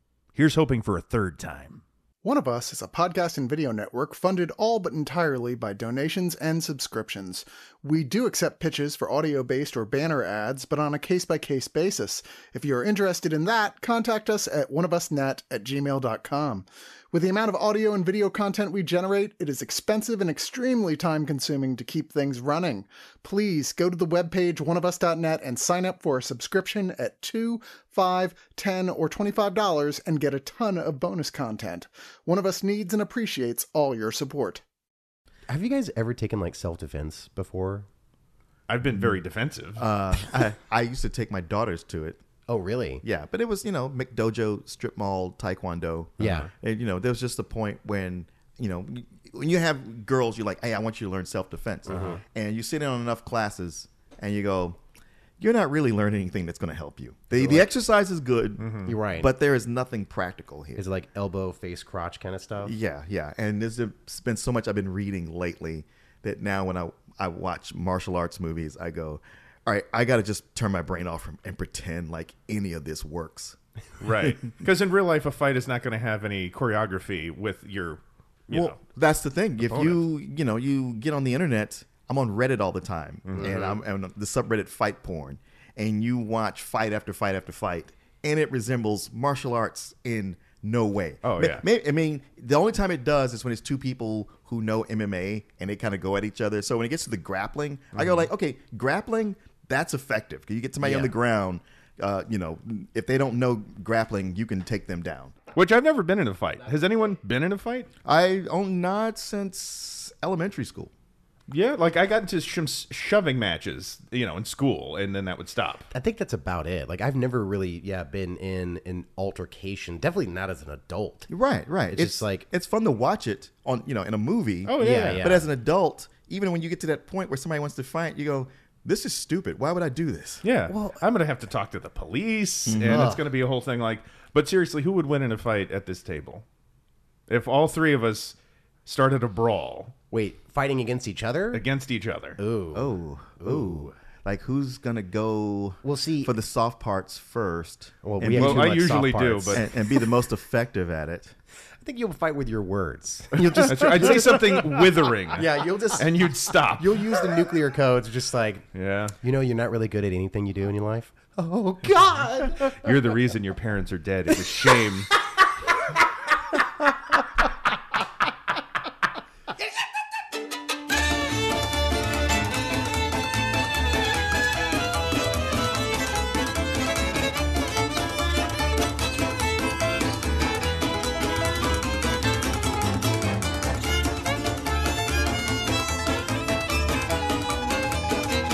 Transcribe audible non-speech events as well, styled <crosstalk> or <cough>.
Here's hoping for a third time. One of Us is a podcast and video network funded all but entirely by donations and subscriptions. We do accept pitches for audio based or banner ads, but on a case by case basis. If you are interested in that, contact us at oneofusnet at gmail.com. With the amount of audio and video content we generate, it is expensive and extremely time consuming to keep things running. Please go to the webpage oneofus.net and sign up for a subscription at 2 5 10 or $25 and get a ton of bonus content. One of us needs and appreciates all your support. Have you guys ever taken like self defense before? I've been very defensive. Uh, I, I used to take my daughters to it. Oh, really? Yeah, but it was you know McDojo, strip mall, taekwondo. Yeah. and you know there was just a point when you know when you have girls, you're like, hey, I want you to learn self defense, and you sit in on enough classes, and you go, you're not really learning anything that's going to help you. The, the exercise is good, You're right. but there is nothing practical here. is it like elbow, face, crotch kind of stuff? Yeah, yeah. And there's been so much I've been reading lately that now when I, I watch martial arts movies, I go, all right, I got to just turn my brain off from, and pretend like any of this works. <laughs> <laughs> right. Because in real life, a fight is not going to have any choreography with your, you well, know. that's the thing. If you, you know, you get on the internet, I'm on Reddit all the time Mm-hmm. and I'm on the subreddit fight porn and you watch fight after fight after fight and it resembles martial arts in no way. Oh, Ma- yeah. ma- I mean, the only time it does is when it's two people who know MMA and they kind of go at each other. So when it gets to the grappling, I Mm-hmm. go like, okay, grappling, that's effective. You get somebody on Yeah. the ground, uh, you know, if they don't know grappling, you can take them down. Which I've never been in a fight. Has anyone been in a fight? I own not since elementary school. Yeah, like I got into shim- shoving matches, you know, in school, and then that would stop. I think that's about it. Like I've never really, yeah, been in an altercation. Definitely not as an adult. Right, right. It's just like- it's fun to watch it on you know in a movie. Oh, yeah, yeah. yeah. But as an adult, even when you get to that point where somebody wants to fight, you go, "This is stupid. Why would I do this?" Yeah. Well- Mm-hmm. I'm going to have to talk to the police, and it's going to be a whole thing. Like, but seriously, who would win in a fight at this table? If all three of us started a brawl Wait, fighting against each other? against each other, Ooh. Oh, ooh. Like who's gonna go? We'll see. for the soft parts first, Well, and, we Well, actually I like soft usually do, parts. but- and, and be the most effective at it. I think you'll fight with your words. <laughs> You'll just That's right. I'd say something withering. yeah, you'll just And you'd stop. you'll use the nuclear codes, just like yeah. you know, you're not really good at anything you do in your life. Oh God! You're the reason your parents are dead. It's a <laughs> shame.